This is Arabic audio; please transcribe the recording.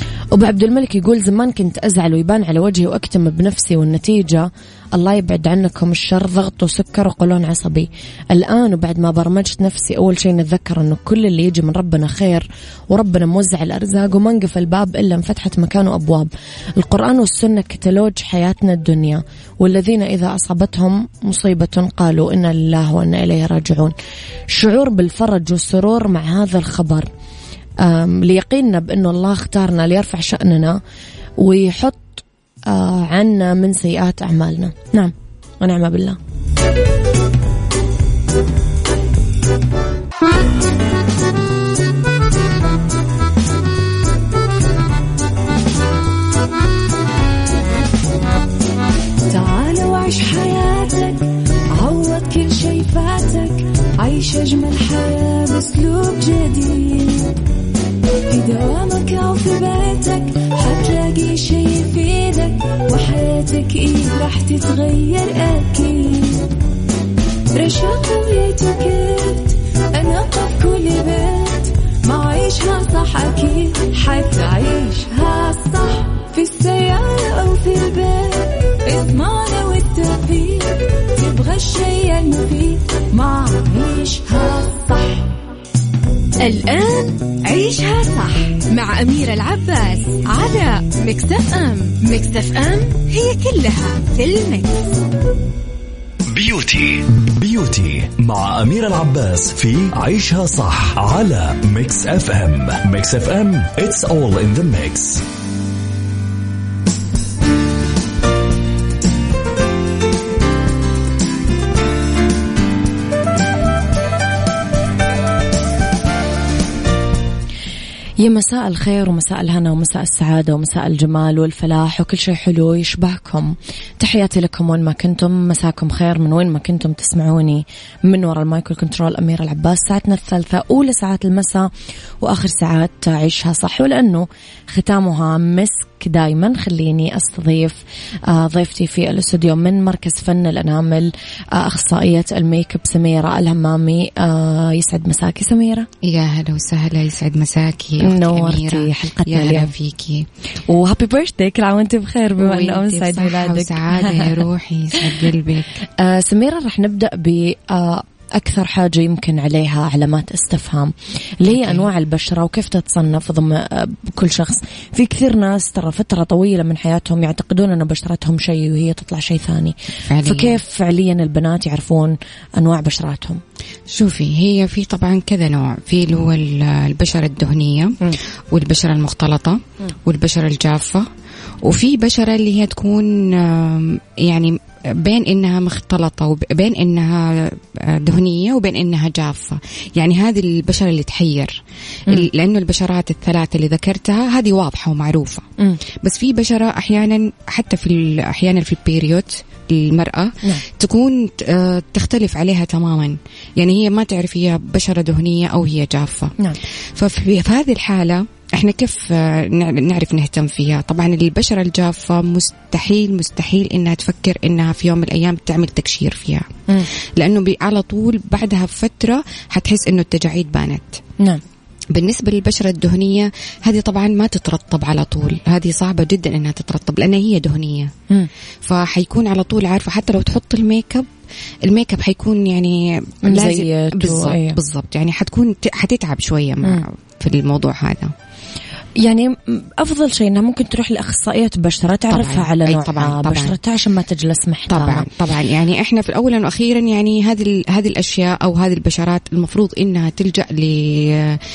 أبو عبد الملك يقول زمان كنت أزعل ويبان على وجهي وأكتم بنفسي والنتيجة. الله يبعد عنكم الشر ضغط وسكر وقولون عصبي. الآن وبعد ما برمجت نفسي أول شيء نتذكر أنه كل اللي يجي من ربنا خير وربنا موزع الأرزاق وما انقفل الباب إلا انفتحت مكانه أبواب القرآن والسنة كتالوج حياتنا الدنيا. والذين إذا أصابتهم مصيبة قالوا إنا لله وإنا إليه راجعون. شعور بالفرج والسرور مع هذا الخبر. ليقيننا بأنه الله اختارنا ليرفع شأننا ويحط آه، عنا من سيئات أعمالنا. نعم. ونعم بالله. تعال وعيش حياتك عوض كل شي فاتك عيش أجمل حياة بأسلوب جديد. في دوامك أو في بيتك حتلاقي شي يفيدك وحياتك إيه راح تتغير أكيد. رشاق ويتوكيت أنا قف كل بيت ما عيشها صح أكيد حتعيشها صح. في السيارة أو في البيت إضمعنا والتوفيق تبغى الشي المفيد ما عيشها صح. الآن عيشها صح مع أميرة العباس على مكتف أم مكتف أم هي كلها في المكس. بيوتي. بيوتي مع أميرة العباس في عيشها صح على ميكس اف ام ميكس اف ام it's all in the mix. يا مساء الخير ومساء الهنا ومساء السعادة ومساء الجمال والفلاح وكل شيء حلو يشبهكم. تحياتي لكم وين ما كنتم. مساكم خير من وين ما كنتم تسمعوني. من وراء المايكل كنترول أميرة العباس. ساعتنا الثالثة أولى ساعات المساء وآخر ساعات عيشها صح ولأنه ختامها مسك دائما خليني أستضيف آه، ضيفتي في الاستوديو من مركز فن الأنامل آه، أخصائية الميك أب سميرة الهمامي. آه، يسعد مساكي سميرة. يا هلا وسهلا يسعد مساكي. نورتي حلقتنا يا هلا فيكي. وهابي بيرثدي كل عام وانت بخير بما إنه أمس عيد ميلادك. وسعادة يا روحي يسعد قلبك. سميرة رح نبدأ ب أكثر حاجة يمكن عليها علامات استفهام اللي هي أنواع البشرة وكيف تتصنف ضمن كل شخص. في كثير ناس ترى فترة طويلة من حياتهم يعتقدون أن بشرتهم شيء وهي تطلع شيء ثاني. فعليا. فكيف فعليا البنات يعرفون أنواع بشراتهم؟ شوفي هي في طبعا كذا نوع. في اللي هو البشرة الدهنية والبشرة المختلطة والبشرة الجافة وفي بشرة اللي هي تكون يعني بين إنها مختلطة وبين إنها دهنية وبين إنها جافة يعني هذه البشرة اللي تحير م. لأنه البشرات الثلاثة اللي ذكرتها هذه واضحة ومعروفة م. بس في بشرة أحيانا حتى في أحيانا في البيريود المرأة نعم. تكون آه، تختلف عليها تماما يعني هي ما تعرف هي بشرة دهنية أو هي جافة نعم. ففي هذه الحالة إحنا كيف آه، نعرف نهتم فيها؟ طبعا البشرة الجافة مستحيل مستحيل إنها تفكر إنها في يوم من الأيام تعمل تكشير فيها. م. لأنه على طول بعدها بفترة حتحس إنه التجاعيد بانت. نعم. بالنسبة للبشرة الدهنية هذه طبعا ما تترطب على طول. هذه صعبة جدا إنها تترطب لانها هي دهنية. م. فحيكون على طول عارفة حتى لو تحط الميك اب الميك اب حيكون يعني لازم بالضبط بالضبط. يعني حتكون حتتعب شوية مع في الموضوع هذا. يعني أفضل شيء إنها ممكن تروح لأخصائية بشرة تعرفها طبعًا. على نوع طبعًا. طبعًا. بشرتها عشان ما تجلس محتاره طبعا طبعا يعني إحنا في اولا وأخيرا يعني هذه هذه الأشياء أو هذه البشرات المفروض إنها تلجأ ل